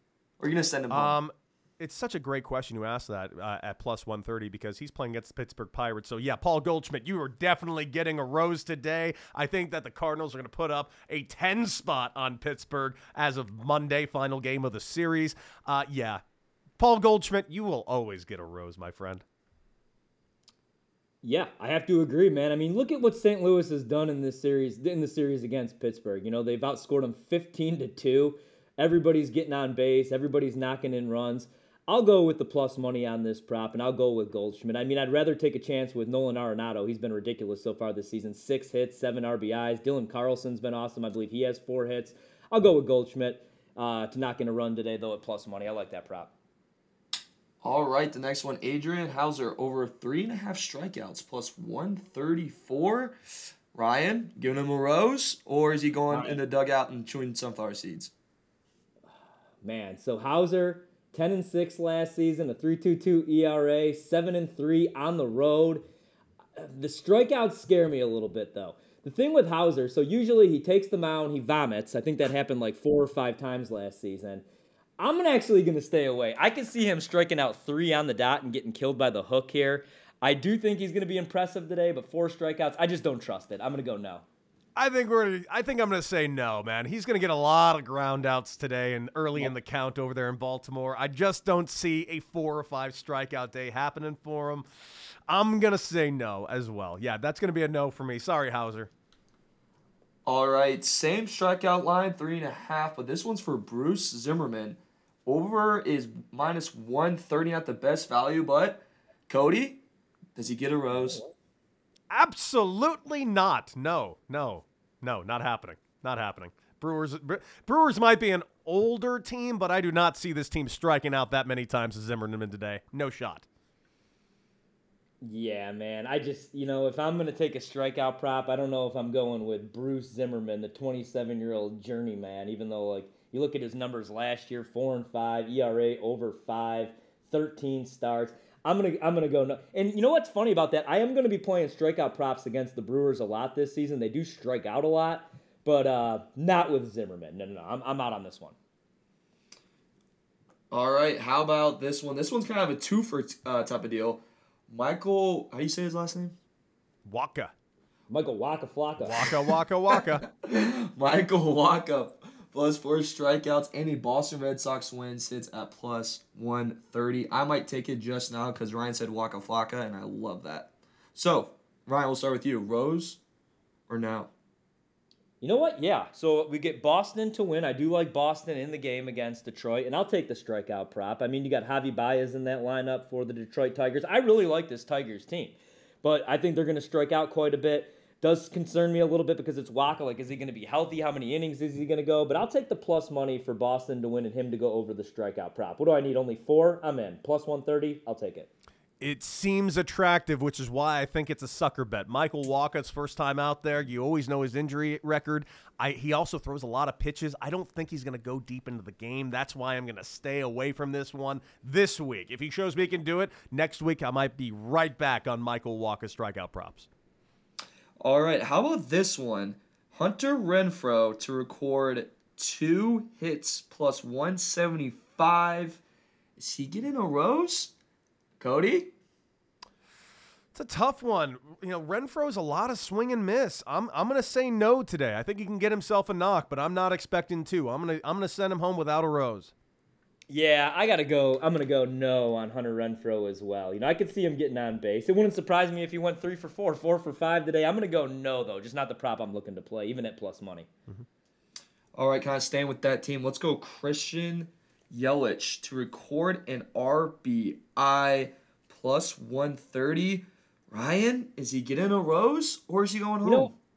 Or are you going to send him home? Um, it's such a great question you asked that uh, at plus 130 because he's playing against the Pittsburgh Pirates. So, yeah, Paul Goldschmidt, you are definitely getting a rose today. I think that the Cardinals are going to put up a 10 spot on Pittsburgh as of Monday, final game of the series. Uh, yeah, Paul Goldschmidt, you will always get a rose, my friend. Yeah, I have to agree, man. I mean, look at what St. Louis has done in this series in the series against Pittsburgh. You know, they've outscored them 15 to 2. Everybody's getting on base, everybody's knocking in runs. I'll go with the plus money on this prop, and I'll go with Goldschmidt. I mean, I'd rather take a chance with Nolan Arenado. He's been ridiculous so far this season. Six hits, seven RBIs. Dylan Carlson's been awesome. I believe he has four hits. I'll go with Goldschmidt uh, to knock in a run today, though, at plus money. I like that prop. All right, the next one, Adrian Houser, over three and a half strikeouts, plus 134. Ryan, giving him a rose, or is he going in the dugout and chewing sunflower seeds? Man, so Houser, 10 and 6 last season, a 3.22 ERA, 7 and 3 on the road. The strikeouts scare me a little bit though. The thing with Houser, so usually he takes the mound, he vomits. I think that happened like four or five times last season. I'm actually going to stay away. I can see him striking out three on the dot and getting killed by the hook here. I do think he's going to be impressive today, but four strikeouts, I just don't trust it. I'm going to go no. I think we're. I think I'm going to say no, man. He's going to get a lot of groundouts today and early in the count over there in Baltimore. I just don't see a four or five strikeout day happening for him. I'm going to say no as well. Yeah, that's going to be a no for me. Sorry, Houser. All right, same strikeout line, three and a half, but this one's for Bruce Zimmermann. Over is minus 130 not the best value, but Cody, does he get a rose? Absolutely not. No, no, no, not happening. Not happening. Brewers Brewers might be an older team, but I do not see this team striking out that many times as Zimmermann today. No shot. Yeah, man. I just, you know, if I'm going to take a strikeout prop, I don't know if I'm going with Bruce Zimmermann, the 27 year old journeyman, even though, like, you look at his numbers last year 4 and 5, ERA over 5, 13 starts. I'm gonna I'm gonna go no. And you know what's funny about that? I am gonna be playing strikeout props against the Brewers a lot this season. They do strike out a lot, but uh, not with Zimmermann. No, no, no. I'm, I'm out on this one. All right. How about this one? This one's kind of a two for uh, type of deal. Michael, how do you say his last name? Waka. Michael Waka Flocka. Waka Waka Waka. Michael Wacha plus four strikeouts. Any Boston Red Sox win sits at plus 130. I might take it just now because Ryan said Waka Flocka, and I love that. So, Ryan, we'll start with you. Rose or now? You know what? Yeah. So we get Boston to win. I do like Boston in the game against Detroit, and I'll take the strikeout prop. I mean, you got Javi Baez in that lineup for the Detroit Tigers. I really like this Tigers team, but I think they're going to strike out quite a bit. Does concern me a little bit because it's Wacha. Like, is he going to be healthy? How many innings is he going to go? But I'll take the plus money for Boston to win and him to go over the strikeout prop. What do I need? Only four? I'm in. Plus 130. I'll take it. It seems attractive, which is why I think it's a sucker bet. Michael Wacha's first time out there. You always know his injury record. I, he also throws a lot of pitches. I don't think he's going to go deep into the game. That's why I'm going to stay away from this one this week. If he shows me he can do it, next week I might be right back on Michael Wacha strikeout props. All right, how about this one? Hunter Renfroe to record two hits plus 175. Is he getting a rose? Cody? It's a tough one. You know, Renfroe's a lot of swing and miss. I'm I'm gonna say no today. I think he can get himself a knock, but I'm not expecting two. I'm gonna I'm gonna send him home without a rose. Yeah, I gotta go. I'm gonna go no on Hunter Renfroe as well. You know, I could see him getting on base. It wouldn't surprise me if he went three for four, four for five today. I'm gonna go no though, just not the prop I'm looking to play, even at plus money. Mm-hmm. All right, kind of staying with that team. Let's go Christian Yelich to record an RBI plus 130. Ryan, is he getting a rose or is he going home? You know,